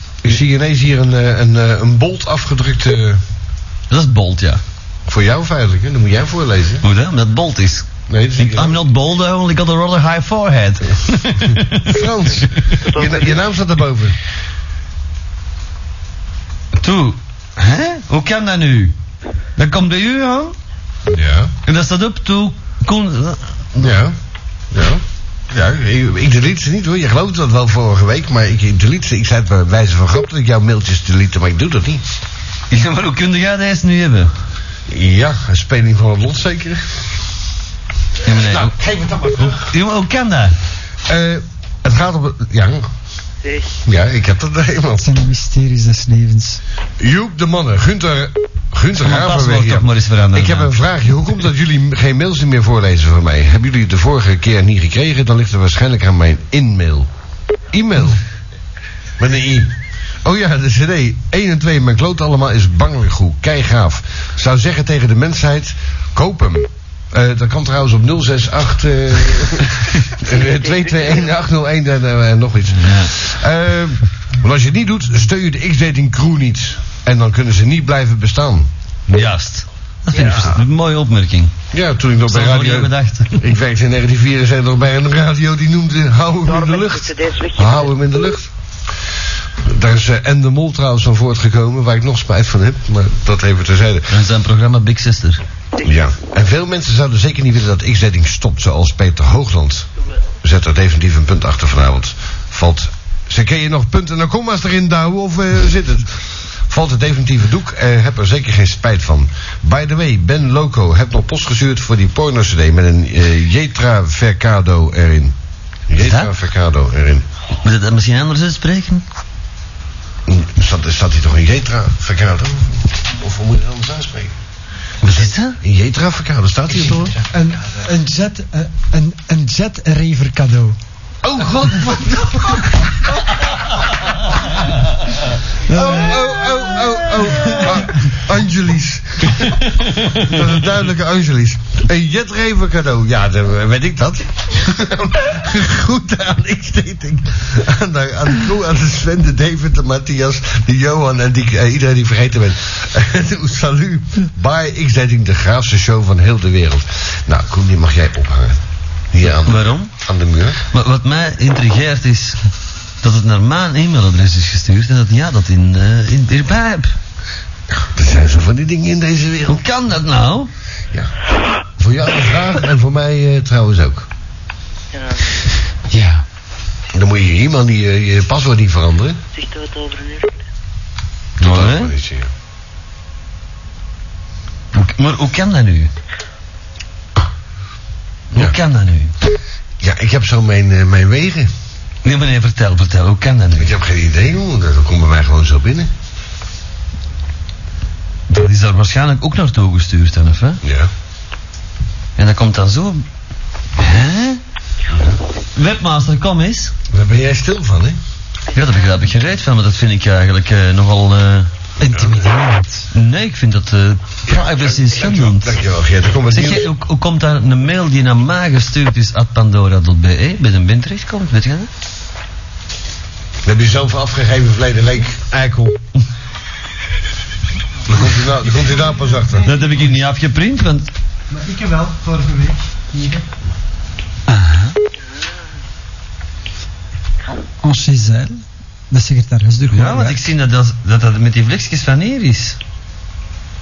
Ik zie ineens hier een, eh, een, eh, een bolt afgedrukt. eh, dat is bold, ja. voor jou feitelijk, hè? Dat moet jij voorlezen. Hoe dan? Omdat het bold is. Nee, dat is niet I'm not bold, I only got a rather high forehead. Frans. Je, na- je naam staat daarboven. Toe. Hè? Hoe kan dat nu? Dat komt bij u aan. Ja. En dat staat op toe. Kon... Ja. Ja. Ja, ik, ik delete ze niet hoor. Je gelooft dat wel vorige week, maar ik delete ze. Ik zei het bij wijze van grap dat ik jouw mailtjes delete, maar ik doe dat niet. Ja, maar hoe kun jij deze nu hebben? Ja, een speling van het lot zeker. Ja, maar nee. Nou, geef het dan maar terug. Ja, maar hoe kan dat? Eh, het gaat om... Ja, Zeg, ja, ik heb dat helemaal. zijn de mysteries des levens. Joep de Mannen, Gunther, Gunther Kom mijn Ravenweg. paswoord ja. toch maar eens veranderen. nou. Ik heb ja. een vraagje. Hoe komt dat jullie geen mails meer voorlezen van mij? Hebben jullie het de vorige keer niet gekregen? Dan ligt het waarschijnlijk aan mijn in-mail. E-mail. Met een i. Oh ja, de cd. 1 en 2, mijn kloot allemaal, is bangelijk goed. Keigaaf. Zou zeggen tegen de mensheid, koop hem. Eh, dat kan trouwens op 068 eh, eh, 221 801 en eh, nog iets. Eh, want als je het niet doet, steun je de X-Dating crew niet. En dan kunnen ze niet blijven bestaan. Juist. Dat vind ik een mooie opmerking. Ja, toen ik nog bij Dat had ik radio... niet bedacht. Ik werkte in 1974 bij een radio die noemde Hou hem in de Norman, lucht. de cd's weg. Hou hem in de lucht. Daar is eh, En de Mol trouwens van voortgekomen, waar ik nog spijt van heb, maar dat even terzijde. Dat is een programma Big Sister. Ja. En veel mensen zouden zeker niet willen dat X-Dating stopt, zoals Peter Hoogland. Zet er definitief een punt achter vanavond. Valt. Ze kun je nog punten en komma's erin duwen of eh, zit het? Valt het definitieve doek, eh, heb er zeker geen spijt van. By the way, Ben Loco, heb nog post gestuurd voor die porno-cd met een eh, Jetra Vercado erin. Jetra dat? Vercado erin. Moet je dat misschien anders uitspreken? Mm, Staat, staat hier toch een Jetra Vercado? Of hoe moet je het anders aanspreken? Wat is dat? Een Jetra Vercado, staat hier toch? Een, een, jet, eh, een, een jet-raver cadeau. Eh, Oh god, Oh, oh, oh, oh, oh. Ah, Angelis. Dat is een duidelijke Angelis. Een Jet Raver cadeau. Ja, dan weet ik dat. Goed aan X-Dating. Aan de, aan de crew, aan de Sven, de David, de Matthias, de Johan en die, eh, iedereen die vergeten bent. Salut. Bye X-Dating, de graafste show van heel de wereld. Nou, Koen, die mag jij ophangen. Hier aan de, Waarom? aan de muur. Wa- wat mij intrigeert is dat het naar mijn e-mailadres is gestuurd en dat ja dat in, eh in erbij heb. Er zijn zo van die dingen in deze wereld. Hoe kan dat nou? Ja. Voor jou een vraag en voor mij eh, trouwens ook. Ja, Ja. Dan moet je je e-mail niet, eh, je paswoord niet veranderen. zegt dat het over een uur. Doe dat ook Oh, hè? maar eens, ja. Maar hoe kan dat nu? Hoe Ja. kan dat nu? Ja, ik heb zo mijn, eh, mijn wegen. Nee meneer, vertel, vertel, hoe kan dat nu? Ik heb geen idee hoe, dat komt bij mij gewoon zo binnen. Dat is daar waarschijnlijk ook naartoe gestuurd dan, of hè? Ja. En dat komt dan zo... Hè? Webmaster, kom eens. Daar ben jij stil van, hè? Ja, daar begrijp ik geen reet van, maar dat vind ik eigenlijk eh, nogal... eh, Intimiderend. nee, ik vind dat eh privacy is Dankjewel, schendend. dankjewel Geert. Er komt wat Zeg nieuws. je, hoe, hoe komt daar een mail die naar mij gestuurd is at pandora.be bij een bin terechtkomt, weet je dat? Dat heb je zelf afgegeven verleden leek. Eikel. Dan komt hij daar- dan komt hij daar pas achter. Dat heb ik hier niet afgeprint, want... Maar ik heb wel, vorige week. Hier. Ah. En Giselle, de secretaris, doe gewoon. Ja, want ik zie dat dat, dat, dat met die vlekjes van hier is.